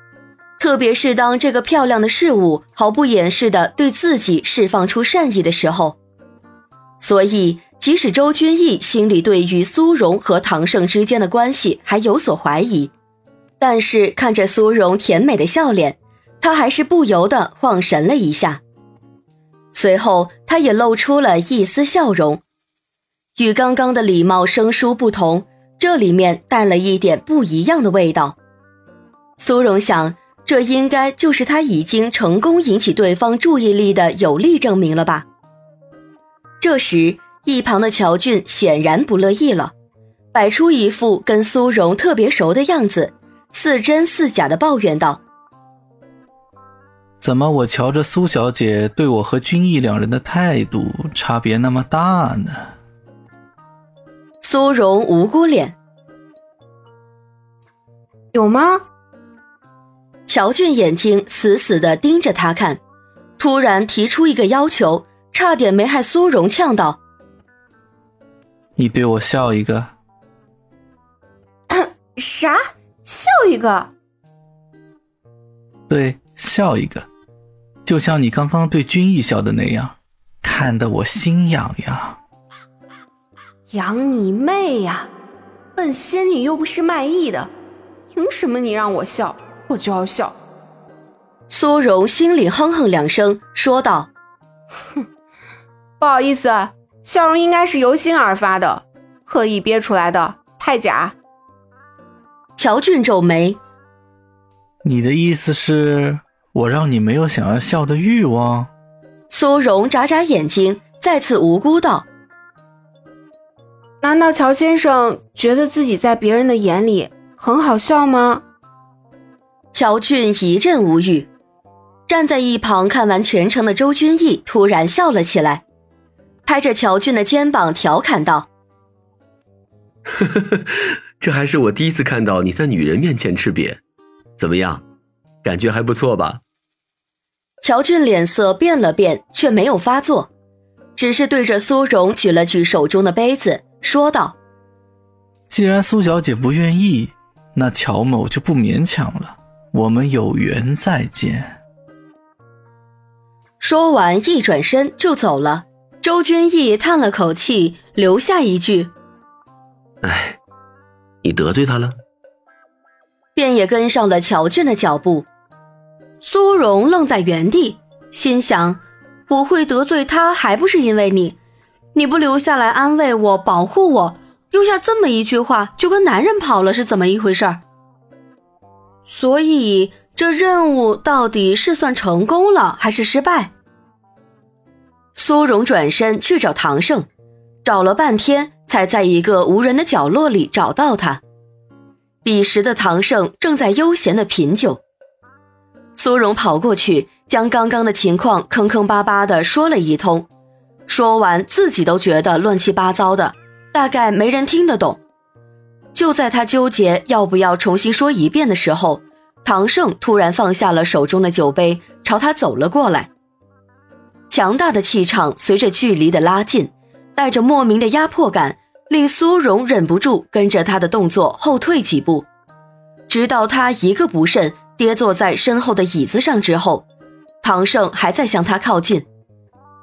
特别是当这个漂亮的事物毫不掩饰的对自己释放出善意的时候。所以，即使周君逸心里对于苏荣和唐盛之间的关系还有所怀疑，但是看着苏荣甜美的笑脸。”他还是不由得晃神了一下，随后他也露出了一丝笑容，与刚刚的礼貌生疏不同，这里面带了一点不一样的味道。苏荣想，这应该就是他已经成功引起对方注意力的有力证明了吧。这时，一旁的乔俊显然不乐意了，摆出一副跟苏荣特别熟的样子，似真似假的抱怨道。怎么，我瞧着苏小姐对我和君逸两人的态度差别那么大呢？苏荣无辜脸，有吗？乔俊眼睛死死的盯着他看，突然提出一个要求，差点没害苏荣呛到：“你对我笑一个。”啥？笑一个？对，笑一个。就像你刚刚对君逸笑的那样，看得我心痒痒。养你妹呀！本仙女又不是卖艺的，凭什么你让我笑，我就要笑？苏荣心里哼哼两声，说道：“哼，不好意思，笑容应该是由心而发的，刻意憋出来的，太假。”乔俊皱眉：“你的意思是？”我让你没有想要笑的欲望。苏荣眨眨眼睛，再次无辜道：“难道乔先生觉得自己在别人的眼里很好笑吗？”乔俊一阵无语，站在一旁看完全程的周君逸突然笑了起来，拍着乔俊的肩膀调侃道：“呵呵呵，这还是我第一次看到你在女人面前吃瘪，怎么样？感觉还不错吧？”乔俊脸色变了变，却没有发作，只是对着苏荣举了举手中的杯子，说道：“既然苏小姐不愿意，那乔某就不勉强了。我们有缘再见。”说完，一转身就走了。周君逸叹了口气，留下一句：“哎，你得罪他了。”便也跟上了乔俊的脚步。苏荣愣在原地，心想：“我会得罪他，还不是因为你？你不留下来安慰我、保护我，丢下这么一句话就跟男人跑了，是怎么一回事？所以这任务到底是算成功了还是失败？苏荣转身去找唐胜，找了半天才在一个无人的角落里找到他。彼时的唐胜正在悠闲的品酒。苏荣跑过去，将刚刚的情况坑坑巴巴的说了一通，说完自己都觉得乱七八糟的，大概没人听得懂。就在他纠结要不要重新说一遍的时候，唐胜突然放下了手中的酒杯，朝他走了过来。强大的气场随着距离的拉近，带着莫名的压迫感，令苏荣忍不住跟着他的动作后退几步，直到他一个不慎跌坐在身后的椅子上之后，唐胜还在向他靠近。